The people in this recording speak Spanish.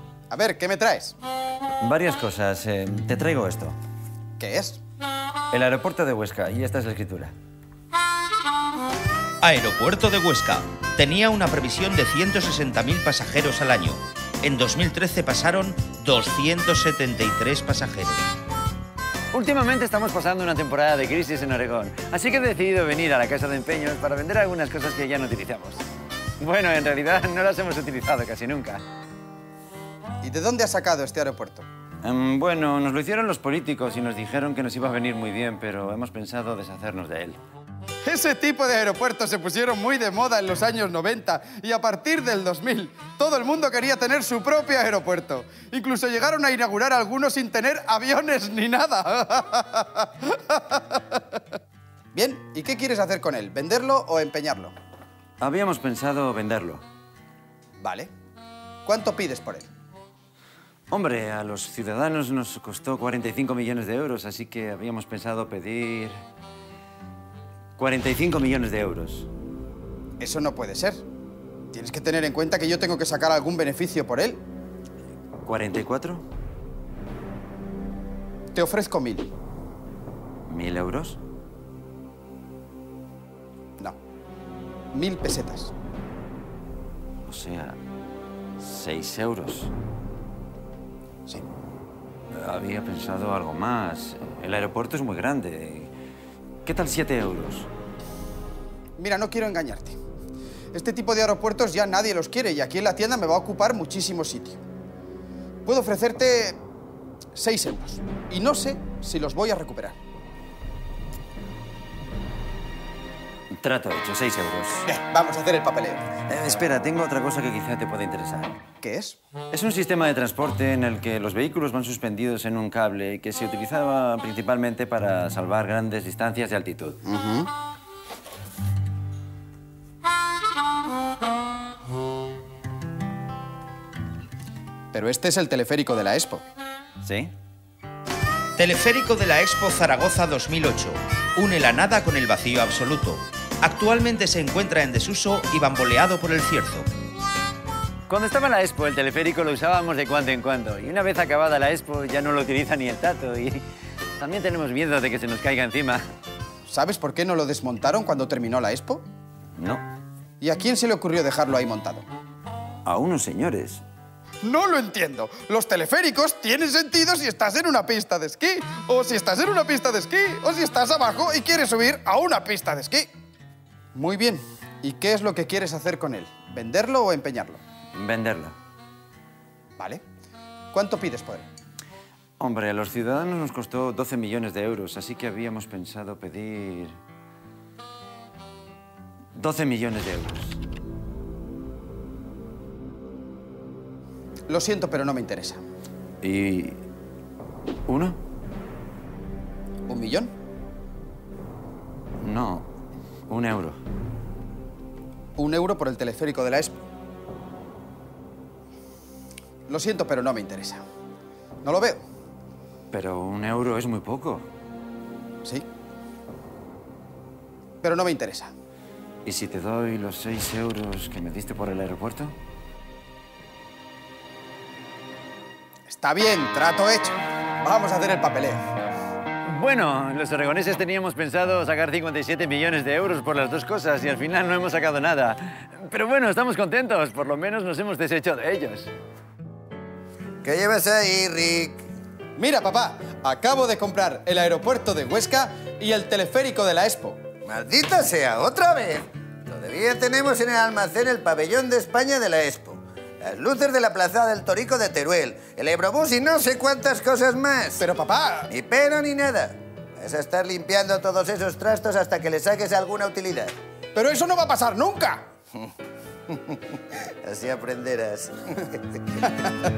A ver, ¿qué me traes? Varias cosas. Eh, te traigo esto. ¿Qué es? El aeropuerto de Huesca. Y esta es la escritura. Aeropuerto de Huesca. Tenía una previsión de 160.000 pasajeros al año. En 2013 pasaron 273 pasajeros. Últimamente estamos pasando una temporada de crisis en Oregón, así que he decidido venir a la casa de empeños para vender algunas cosas que ya no utilizamos. Bueno, en realidad no las hemos utilizado casi nunca. ¿Y de dónde has sacado este aeropuerto? Em, bueno, nos lo hicieron los políticos y nos dijeron que nos iba a venir muy bien, pero hemos pensado deshacernos de él. Ese tipo de aeropuertos se pusieron muy de moda en los años 90 y a partir del 2000 todo el mundo quería tener su propio aeropuerto. Incluso llegaron a inaugurar algunos sin tener aviones ni nada. Bien, ¿y qué quieres hacer con él? ¿Venderlo o empeñarlo? Habíamos pensado venderlo. Vale. ¿Cuánto pides por él? Hombre, a los ciudadanos nos costó 45 millones de euros, así que habíamos pensado pedir 45 millones de euros. Eso no puede ser. Tienes que tener en cuenta que yo tengo que sacar algún beneficio por él. ¿44? Te ofrezco mil. ¿Mil euros? Mil pesetas. O sea, seis euros. Sí. Había pensado algo más. El aeropuerto es muy grande. ¿Qué tal siete euros? Mira, no quiero engañarte. Este tipo de aeropuertos ya nadie los quiere y aquí en la tienda me va a ocupar muchísimo sitio. Puedo ofrecerte seis euros y no sé si los voy a recuperar. Trato hecho, seis euros. Bien, vamos a hacer el papeleo. Eh, espera, tengo otra cosa que quizá te pueda interesar. ¿Qué es? Es un sistema de transporte en el que los vehículos van suspendidos en un cable que se utilizaba principalmente para salvar grandes distancias de altitud. Pero este es el teleférico de la Expo. ¿Sí? Teleférico de la Expo Zaragoza 2008. Une la nada con el vacío absoluto. Actualmente se encuentra en desuso y bamboleado por el cierzo. Cuando estaba en la Expo, el teleférico lo usábamos de cuando en cuando. Y una vez acabada la Expo, ya no lo utiliza ni el tato. Y también tenemos miedo de que se nos caiga encima. ¿Sabes por qué no lo desmontaron cuando terminó la Expo? No. ¿Y a quién se le ocurrió dejarlo ahí montado? A unos señores. No lo entiendo. Los teleféricos tienen sentido si estás en una pista de esquí, o si estás en una pista de esquí, o si estás abajo y quieres subir a una pista de esquí. Muy bien. ¿Y qué es lo que quieres hacer con él? ¿Venderlo o empeñarlo? Venderlo. Vale. ¿Cuánto pides por él? Hombre, a los ciudadanos nos costó 12 millones de euros, así que habíamos pensado pedir... 12 millones de euros. Lo siento, pero no me interesa. ¿Y... uno? ¿Un millón? No, un euro. Un euro por el teleférico de la Expo. Lo siento, pero no me interesa. No lo veo. Pero un euro es muy poco. Sí. Pero no me interesa. ¿Y si te doy los seis euros que me diste por el aeropuerto? Está bien, trato hecho. Vamos a hacer el papeleo. Bueno, los oregoneses teníamos pensado sacar 57 millones de euros por las dos cosas y al final no hemos sacado nada. Pero bueno, estamos contentos. Por lo menos nos hemos deshecho de ellos. ¿Qué llevas ahí, Rick? Mira, papá, acabo de comprar el aeropuerto de Huesca y el teleférico de la Expo. ¡Maldita sea! ¡Otra vez! Todavía tenemos en el almacén el pabellón de España de la Expo, las luces de la plaza del Torico de Teruel, el Eurobús y no sé cuántas cosas más. Pero, papá... Ni pero ni nada. Vas a estar limpiando todos esos trastos hasta que le saques alguna utilidad. Pero eso no va a pasar nunca. Así aprenderás.